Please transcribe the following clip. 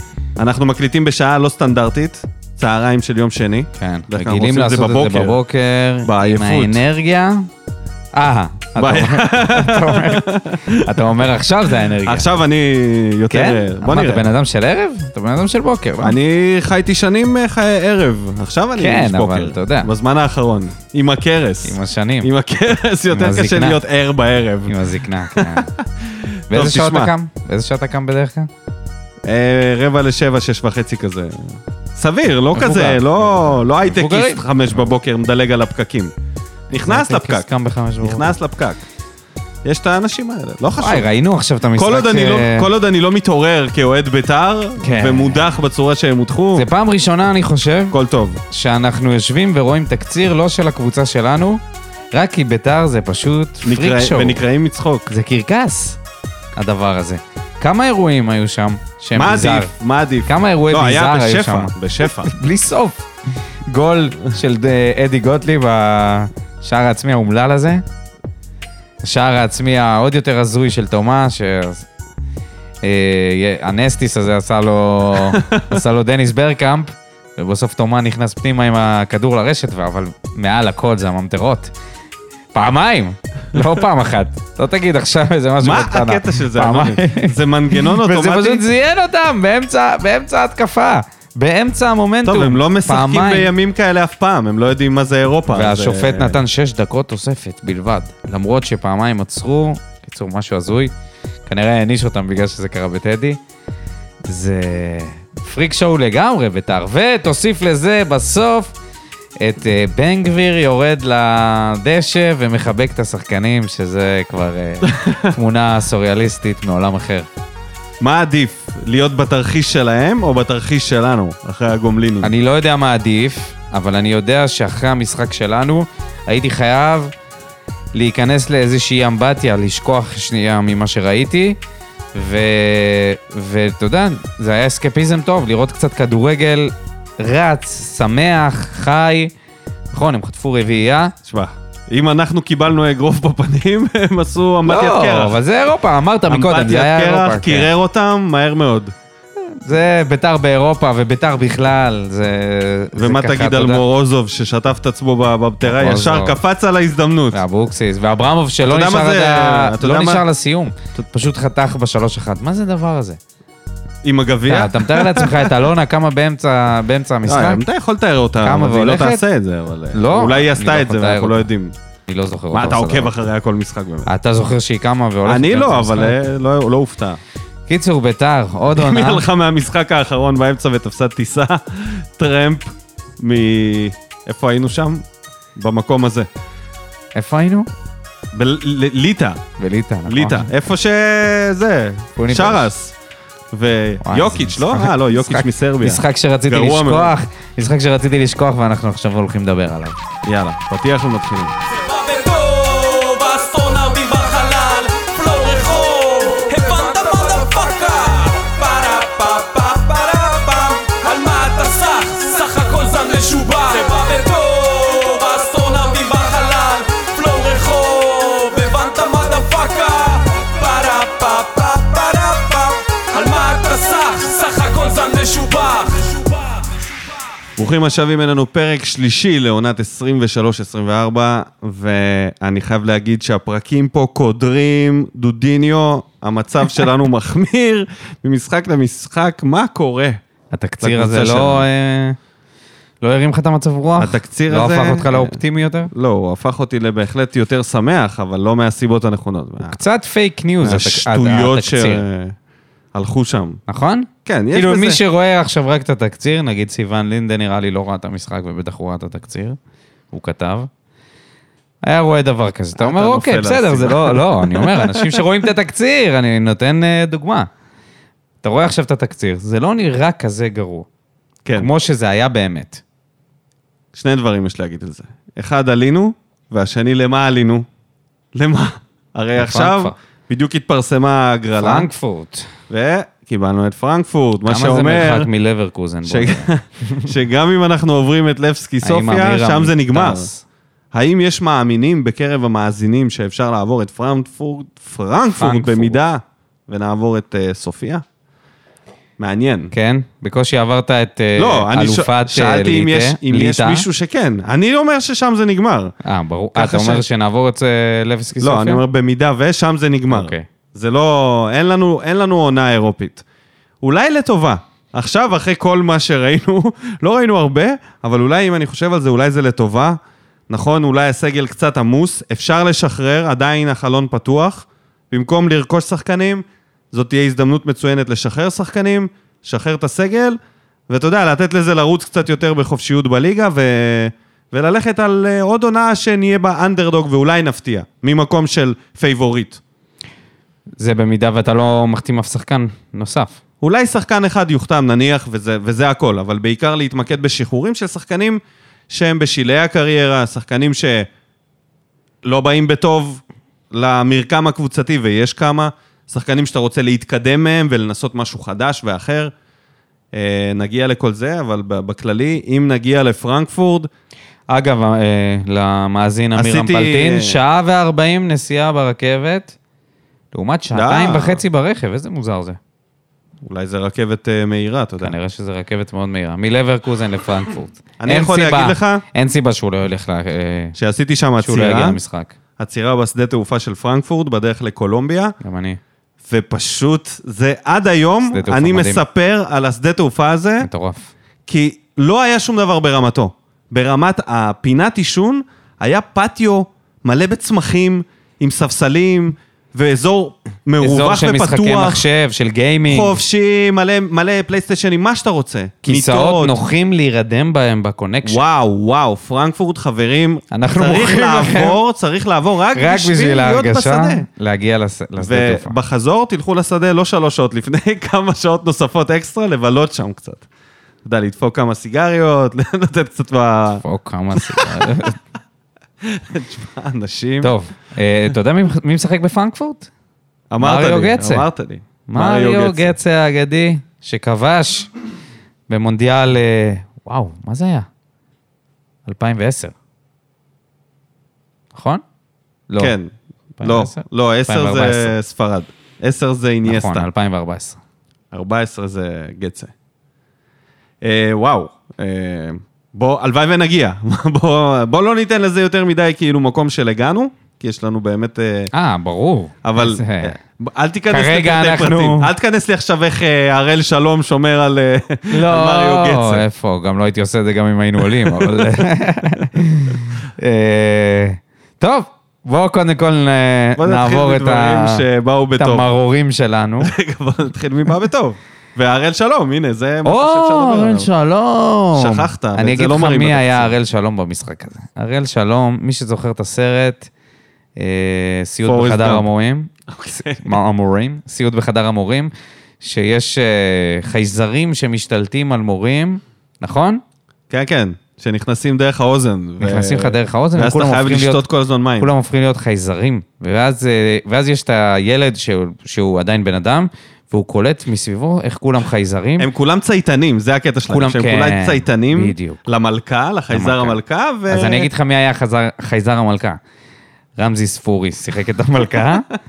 אנחנו מקליטים בשעה לא סטנדרטית, צהריים של יום שני. כן, בדרך כלל רגילים אנחנו עושים לעשות את זה בבוקר, בעייפות. עם האנרגיה. אה, אתה ביי. אומר- אתה אומר- אתה אומר עכשיו זה האנרגיה. עכשיו אני יותר... כן? בוא מה, נראה. אתה בן אדם של ערב? אתה בן אדם של בוקר, לא? אני חייתי שנים אה, חיי ערב, עכשיו אני כן, איש אבל בוקר. אתה יודע. בזמן האחרון. עם הכרס. עם השנים, עם הכרס יותר קשה הזקנה. להיות ער בערב. עם הזקנה, כן. באיזה שעה תשמע. אתה קם? באיזה שעה אתה קם בדרך כלל? אה, רבע לשבע, שש וחצי כזה. סביר, לא מבוגר. כזה, לא לא מבוגרים. הייטקיסט חמש בבוקר מדלג על הפקקים. נכנס הייתי לפקק, קם בחמש בבוקר. נכנס לפקק. יש את האנשים האלה, לא חשוב. וואי, ראינו עכשיו את המשחק אה, כל עוד אני ש- לא- כל עוד אני לא מתעורר כאוהד בית"ר, כן. ומודח בצורה שהם הודחו, זה פעם ראשונה, אני חושב, הכל טוב. שאנחנו יושבים ורואים תקציר לא של הקבוצה שלנו, רק כי ביתר זה פשוט פריק נקרא- שואו. ונקרעים מצחוק. זה קרקס, הדבר הזה. כמה אירועים היו שם שהם מה ביזאר? עדיף? מה עדיף? כמה אירועי לא, היה ביזאר היו בשפע, שם? בשפע. בלי סוף. גול של אה, אדי גוטליב, השער העצמי האומלל הזה. השער העצמי העוד יותר הזוי של תומה, ש... אה, הנסטיס הזה עשה לו, עשה לו דניס ברקאמפ, ובסוף תומה נכנס פנימה עם הכדור לרשת, אבל מעל הכל זה הממטרות. פעמיים, לא פעם אחת. לא תגיד עכשיו איזה משהו מה בקטנה. הקטע של זה? לא פעמיים. אדוני? זה מנגנון וזה אוטומטי? פשוט זיין אותם באמצע, באמצע התקפה, באמצע המומנטום. טוב, הם לא משחקים פעמיים. בימים כאלה אף פעם, הם לא יודעים מה זה אירופה. אז, והשופט אה, נתן שש דקות תוספת בלבד, למרות שפעמיים עצרו, קיצור, משהו הזוי. כנראה העניש אותם בגלל שזה קרה בטדי. זה פריק שואו לגמרי בית"ר. ותוסיף לזה בסוף את אה, בן גביר יורד לדשא ומחבק את השחקנים, שזה כבר אה, תמונה סוריאליסטית מעולם אחר. מה עדיף, להיות בתרחיש שלהם או בתרחיש שלנו, אחרי הגומלינים? אני לא יודע מה עדיף, אבל אני יודע שאחרי המשחק שלנו, הייתי חייב להיכנס לאיזושהי אמבטיה, לשכוח שנייה ממה שראיתי, ו... ואתה יודע, זה היה אסקפיזם טוב, לראות קצת כדורגל רץ, שמח, חי. נכון, הם חטפו רביעייה. תשמע, אם אנחנו קיבלנו אגרוף בפנים, הם עשו אמבטיית קרח. לא, אבל זה אירופה, אמרת מקודם, זה היה אמבטיית אירופה. קרח כן. קירר אותם מהר מאוד. זה ביתר באירופה וביתר בכלל, זה... זה ומה ככה, תגיד אתה על יודע. מורוזוב ששטף את עצמו בבטרה, מורוזוב. אה, ישר קפץ על ההזדמנות. ואבוקסיס, ואברמוב שלא אתה יודע נשאר, מה עד זה- ה... אתה לא יודע מה- נשאר לסיום, פשוט חתך בשלוש אחת. מה זה הדבר הזה? עם הגביע. אתה מתאר לעצמך את אלונה קמה באמצע, באמצע אה, המשחק? אתה יכול לתאר אותה, קמה אבל היא לא והולכת? תעשה את זה, אבל... אה, לא, אולי היא אני לא עשתה יכול את זה, לתאר ואנחנו לא אותה. יודעים. אני לא זוכר. מה, אותו אתה בסדר. עוקב אחריה כל משחק באמת? אתה זוכר שהיא קמה והולכת? אני באמצע לא, המשחק? אבל אה, לא לא הופתע. קיצור, ביתר, עוד אם היא עונה. הלכה מהמשחק האחרון באמצע ותפסה טיסה, טרמפ, מ... איפה היינו שם? במקום הזה. איפה היינו? בליטא, בליטא, נכון? ליטא. איפה שזה, פוניבז'. שרס. וואי, ויוקיץ', זה לא? משחק- אה, לא, יוקיץ' משחק- מסרביה. משחק שרציתי גרוע מאוד. לשכוח, משחק שרציתי לשכוח ואנחנו עכשיו הולכים לדבר עליו. יאללה, פתיח ומתחילים. בא בטוב, האסטרונאוטים בחלל, פלואו רחוב, הבנת מה דה פאקה? פרה פה פה פרה פם, על מה אתה סח? סך הכל זן משובח. זה בא בטוב, האסטרונאוטים בחלל, פלואו רחוב, הבנת מה דה פאקה? פרה פה פה פרה פם, על מה אתה סח? סך הכל זן משובח. ברוכים השבים אלינו פרק שלישי לעונת 23-24, ואני חייב להגיד שהפרקים פה קודרים, דודיניו, המצב שלנו מחמיר, ממשחק למשחק, מה קורה? התקציר לקבוצה הזה שלנו. לא... אה, לא הרים לך את המצב רוח? התקציר הזה- לא הפך אותך לאופטימי יותר? לא, הוא הפך אותי לבהחלט יותר שמח, אבל לא מהסיבות הנכונות. מה- קצת פייק ניוז, התק- השטויות התקציר, שהלכו שם. נכון? כן, יש כאילו מי בזה. שרואה עכשיו רק את התקציר, נגיד סיוון לינדן נראה לי לא ראה את המשחק ובטח הוא ראה את התקציר, הוא כתב. היה רואה דבר כזה, אתה אומר נופל אוקיי, על בסדר, זה הסיוון." לא, לא, אני אומר, אנשים שרואים את התקציר, אני נותן אה, דוגמה. אתה רואה עכשיו את התקציר, זה לא נראה כזה גרוע, כן, כמו שזה היה באמת. שני דברים יש להגיד על זה. אחד, עלינו, והשני, למה עלינו? למה? הרי עכשיו לפרנקפורט. בדיוק התפרסמה ההגרלה. פרנקפורט. קיבלנו את פרנקפורט, מה כמה זה שאומר מרחק מלברקוזן? בוא ש- נראה. שגם אם אנחנו עוברים את לבסקי האם סופיה, אמירם שם זה נגמר. טס? האם יש מאמינים בקרב המאזינים שאפשר לעבור את פרנקפורט, פרנקפורט פרנקפורט. במידה, ונעבור את אה, סופיה? מעניין. כן? בקושי עברת את אה, לא, אני ש- אלופת אה, שאלתי אם ליטא- יש- אם יש ליטא. מישהו שכן. אני אומר ששם זה נגמר. אה, ברור. אה, אתה ככה ש- אומר שנעבור את אה, לבסקי סופיה? לא, אני אומר במידה ושם זה נגמר. אוקיי. זה לא, אין לנו, אין לנו עונה אירופית. אולי לטובה. עכשיו, אחרי כל מה שראינו, לא ראינו הרבה, אבל אולי אם אני חושב על זה, אולי זה לטובה. נכון, אולי הסגל קצת עמוס, אפשר לשחרר, עדיין החלון פתוח. במקום לרכוש שחקנים, זאת תהיה הזדמנות מצוינת לשחרר שחקנים, לשחרר את הסגל, ואתה יודע, לתת לזה לרוץ קצת יותר בחופשיות בליגה, ו... וללכת על אה, עוד עונה שנהיה בה אנדרדוג ואולי נפתיע, ממקום של פייבוריט. זה במידה ואתה לא מחתים אף שחקן נוסף. אולי שחקן אחד יוחתם נניח, וזה, וזה הכל, אבל בעיקר להתמקד בשחרורים של שחקנים שהם בשלהי הקריירה, שחקנים שלא באים בטוב למרקם הקבוצתי, ויש כמה, שחקנים שאתה רוצה להתקדם מהם ולנסות משהו חדש ואחר. אה, נגיע לכל זה, אבל ב- בכללי, אם נגיע לפרנקפורד, אגב, אה, למאזין אמירם עשיתי, אה, פלטין, שעה וארבעים נסיעה ברכבת, לעומת שעתיים די. וחצי ברכב, איזה מוזר זה. אולי זה רכבת אה, מהירה, אתה יודע. כנראה שזו רכבת מאוד מהירה. מלברקוזן לפרנקפורט. אני אין יכול סיבה- להגיד לך- אין סיבה שהוא לא ילך, ל- אה, שעשיתי שם שהוא לא יגיע עצירה, למשחק. עצירה בשדה תעופה של פרנקפורד בדרך לקולומביה. גם אני. ופשוט, זה עד היום, שדה תעופה אני מדהים. מספר על השדה תעופה הזה, מטורף. כי לא היה שום דבר ברמתו. ברמת הפינת עישון, היה פטיו מלא בצמחים, עם ספסלים, ואזור אזור מרווח של משחקי ופתוח, מחשב, של גיימינג, חופשי, מלא, מלא פלייסטיישנים, מה שאתה רוצה. כיסאות מיטות. נוחים להירדם בהם בקונקשן. וואו, וואו, פרנקפורט, חברים, אנחנו צריך מוכרים לכם. לעבור, צריך לעבור רק, רק בשביל להיות ההרגשה, בשדה. להגיע לס- לשדה תעופה. ובחזור תלכו לשדה לא שלוש שעות לפני, כמה שעות נוספות אקסטרה, לבלות שם קצת. אתה יודע, לדפוק כמה סיגריות, לתת קצת או כמה סיבה. באנשים. טוב, אה, אתה יודע מי- מי משחק בפרנקפורט? אמרת מריו לי, גצה. אמרת לי. מריו גצה האגדי, שכבש במונדיאל, אה, וואו, מה זה היה? 2010. נכון? לא. כן. לא, 2010? לא, עשר 2014. זה ספרד. עשר זה נכון, איניאסטה. 2014. 14 זה גצה. אה, וואו, אה, בוא, הלוואי ונגיע. בוא, בוא לא ניתן לזה יותר מדי כאילו מקום של הגענו, כי יש לנו באמת... אה, אה, ברור. אבל אז, אה, אל תיכנס כרגע לפרטי אנחנו- פרטים. אל תיכנס לי עכשיו איך אה, הראל שלום שומר על אה, על מריו לא, גצה. איפה, גם לא הייתי עושה את זה גם אם היינו עולים, אבל... אה, טוב, בואו קודם כל אה, בוא נתחיל נעבור את ה- בדברים שבאו את בטוב. המרורים שלנו. רגע, בוא נתחיל מבא בטוב. והראל שלום, הנה, זה משהו שאפשר או, לדבר הראל עליו. שלום. שכחת, ואת זה אני אגיד לא לך מראים מי בתקציב. היה הראל שלום במשחק הזה. הראל שלום, מי שזוכר את הסרט, אה, סיוט Forrest בחדר Gump. המורים, אוקיי. מה המורים? סיוט בחדר המורים, שיש אה, חייזרים שמשתלטים על מורים, נכון? כן, כן, שנכנסים דרך האוזן. ו- נכנסים לך דרך האוזן, ואז אתה וכולם חייב הופכים להיות- לשתות כל הזמן מים. כולם הופכים להיות חייזרים, ואז, אה, ואז יש את הילד שהוא, שהוא עדיין בן אדם, והוא קולט מסביבו איך כולם חייזרים. הם כולם צייתנים, זה הקטע שלהם. כולם- שהם כן, כולם צייתנים. בדיוק. למלכה, לחייזר למלכה. המלכה, ו... אז אני אגיד לך מי היה חזר, חייזר המלכה. רמזי ספורי שיחק את המלכה,